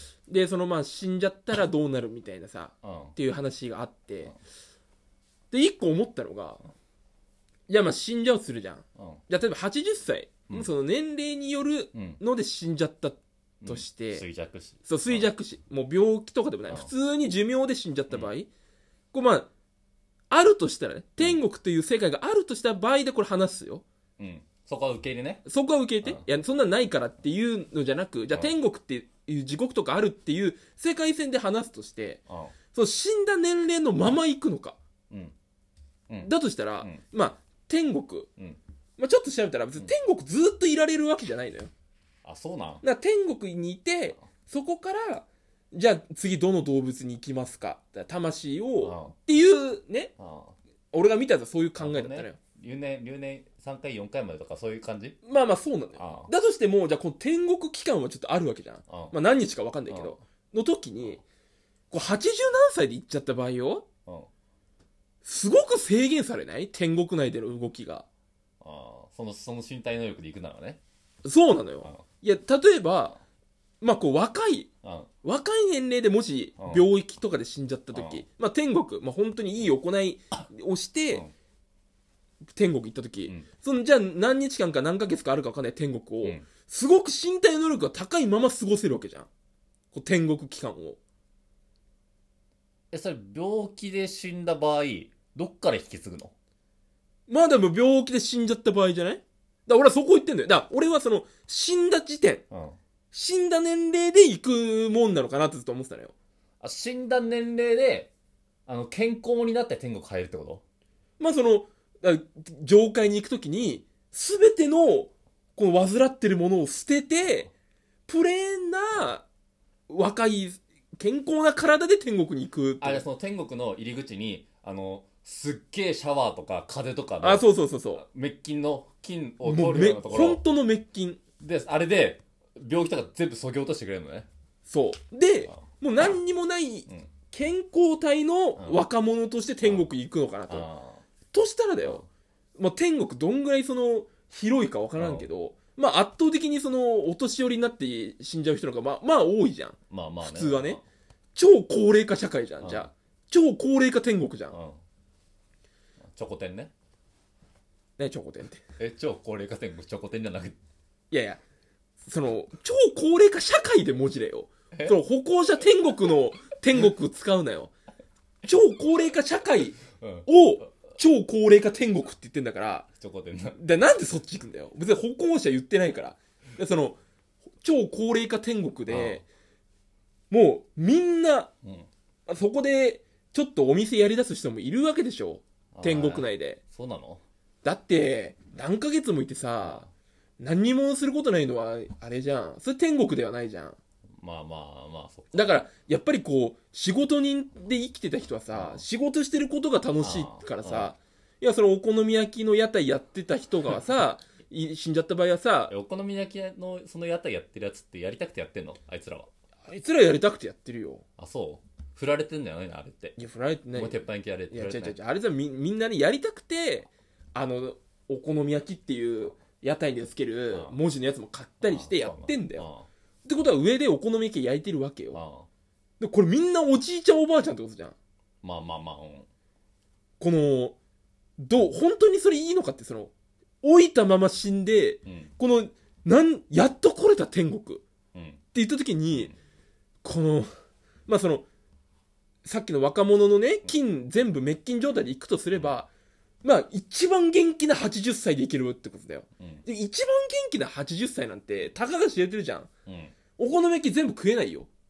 でそのまあ死んじゃったらどうなるみたいなさううんっていう話があってあで一個思ったのがいやまあ死んじゃうするじゃんうんじゃあ例えば80歳、うんその年齢によるうんので死んじゃったとして衰弱死そう衰弱死もう病気とかでもないうん普通に寿命で死んじゃった場合、これまああるとしたらね天国という世界があるとした場合でこれ話すようんそこは受け入れねそこは受け入れて、いやそんなのないからっていうのじゃなくじゃあうん天国っていう地獄とかあるっていう世界線で話すとしてうんその死んだ年齢のまま行くのかうんうんだとしたら、うんまあ天国、うんまあ、ちょっと調べたら別に天国ずっといられるわけじゃないのよあそうなだんから天国にいてそこからじゃあ次どの動物に行きますかだから魂うをんっていうねうん俺が見たとそういう考えだったのよ、留年留年3回4回までとかそういう感じまあまあそうなのよあだとしてもじゃあこの天国期間はちょっとあるわけじゃんあまあ何日か分かんないけどの時にこう80何歳で行っちゃった場合ようんうんすごく制限されない天国内での動きがあそのその身体能力でいくならねそうなのうんよいや例えばまあこう若いうん若い年齢でもしうん病気とかで死んじゃった時、うんまあ、天国、まあ、本当にいい行いをして、うん天国行った時、うんそのじゃあ何日間か何ヶ月かあるか分かんない天国を、うんすごく身体能力が高いまま過ごせるわけじゃんこう天国期間をえそれ病気で死んだ場合どっから引き継ぐのまあでも病気で死んじゃった場合じゃないだから俺はそこ言ってんだよだから俺はその死んだ時点うん死んだ年齢で行くもんなのかなってずっと思ってたのよあ死んだ年齢であの健康になって天国入るってことまあその、あ上界に行くときに、すべての、この患ってるものを捨てて、プレーンな、若い、健康な体で天国に行くってあれその天国の入り口にあのすっげえシャワーとか風とかのあ、そうそうそうそ滅菌の菌う。をも取うるめ、ようなところ本当の滅菌。であれで病気とか全部そぎ落としてくれるのねそう。であ、もう何にもないん、健康体のうん若者として天国に行くのかなと。あとしたらだよ、まあ、天国どんぐらいその広いか分からんけど、まあ、圧倒的にそのお年寄りになって死んじゃう人の方がまあまあ多いじゃんーまあまあね普通はね超高齢化社会じゃうんんじゃあ超高齢化天国じゃうんんチョコ店ねねチョコ店ってえ超高齢化天国チョコ店じゃなくて いやいやその超高齢化社会で文字だよえその歩行者天国の天国使うなよ超高齢化社会うんを超高齢化天国って言ってんだからチョコ店なでなんでそっち行くんだよ別に歩行者言ってないからでその超高齢化天国でもうみんなうんそこでちょっとお店やりだす人もいるわけでしょ天国あー内でそうなのだって何ヶ月もいてさ何にもすることないのはあれじゃんそれ天国ではないじゃんまあまあまあそっかだからやっぱりこう仕事人で生きてた人はさうん仕事してることが楽しいからさあいやそのお好み焼きの屋台やってた人がさい死んじゃった場合はさえお好み焼きのその屋台やってるやつってやりたくてやってんのあいつらはあいつらやりたくてやってるよ。あそう振られてんだよねあれっていや、振られてないもよ。う鉄板焼きやれいや、違う振られ違てう違う。あれじゃみみんなね、やりたくて、あの、お好み焼きっていう屋台でつけるうん文字のやつも買ったりしてやってんだよ。よってことは上でお好み焼き焼いてるわけあよ。あで、これみんなおじいちゃんおばあちゃんってことじゃん。まあまあまあうんこの、どう、本当にそれいいのかって、その、老いたまま死んで、うんこの、なん、やっと来れた天国。うんって言った時に、この、まあその、さっきの若者のね、金全部滅菌状態でいくとすれば、まあ一番元気な80歳でいけるってことだよ。うんで、一番元気な80歳なんて、たかが知れてるじゃん。うんお好み焼き全部食えないよ。